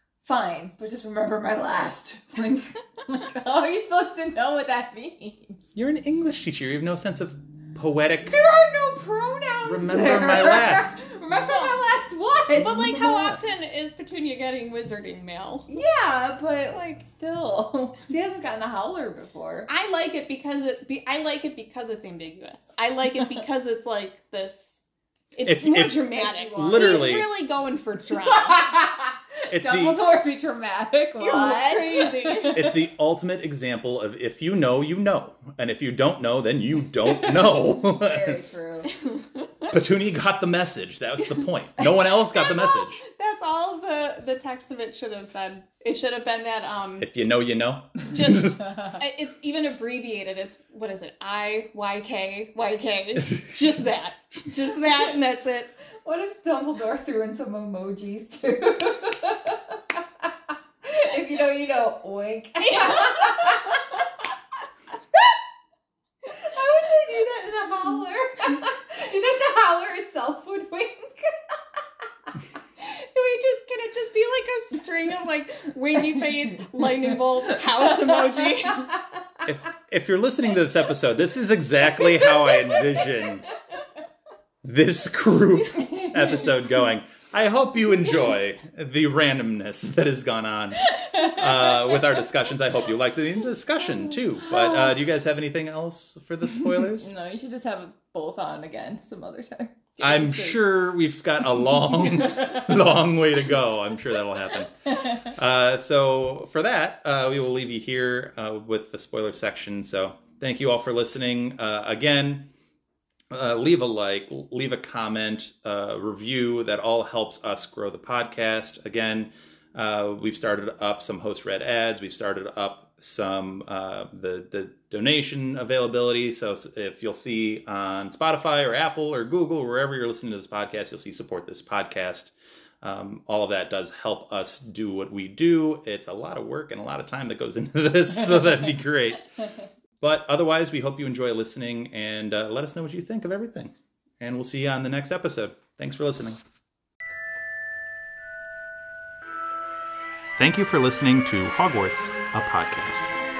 Fine, but just remember my last. Like, like how are you supposed to know what that means? You're an English teacher. You have no sense of poetic. There are no pronouns. Remember there. my last. remember my last what? But like, how often is Petunia getting wizarding mail? Yeah, but like Like, still, she hasn't gotten a howler before. I like it because it. Be, I like it because it's ambiguous. I like it because it's like this. It's If- more if- dramatic. Literally- He's really going for drama. It's the- Dumbledore be dramatic. You're What? crazy. It's the ultimate example of if you know, you know, and if you don't know, then you don't know. Very true. Petunia got the message. That was the point. No one else got the That's all- message. That's all the the text of it should have said. It should have been that um If you know, you know. just it's even abbreviated. It's what is it? I Y K Y K. Just that. Just that and that's it. What if Dumbledore threw in some emojis too? if you know, you know. Wink. How would they do that in a howler? do you think the howler itself would wink? Can we just can it just be like a string of like winky face, lightning bolt, house emoji? If if you're listening to this episode, this is exactly how I envisioned this group episode going. I hope you enjoy the randomness that has gone on uh, with our discussions. I hope you liked the discussion too. But uh, do you guys have anything else for the spoilers? No, you should just have us both on again some other time. I'm sure we've got a long, long way to go. I'm sure that'll happen. Uh, so for that, uh, we will leave you here uh, with the spoiler section. So thank you all for listening. Uh, again, uh, leave a like, leave a comment, uh, review. That all helps us grow the podcast. Again, uh, we've started up some host read ads. We've started up some uh, the the donation availability. So if you'll see on Spotify or Apple or Google, wherever you're listening to this podcast, you'll see support this podcast. Um, all of that does help us do what we do. It's a lot of work and a lot of time that goes into this, so that'd be great. But otherwise, we hope you enjoy listening and uh, let us know what you think of everything. And we'll see you on the next episode. Thanks for listening. Thank you for listening to Hogwarts, a podcast.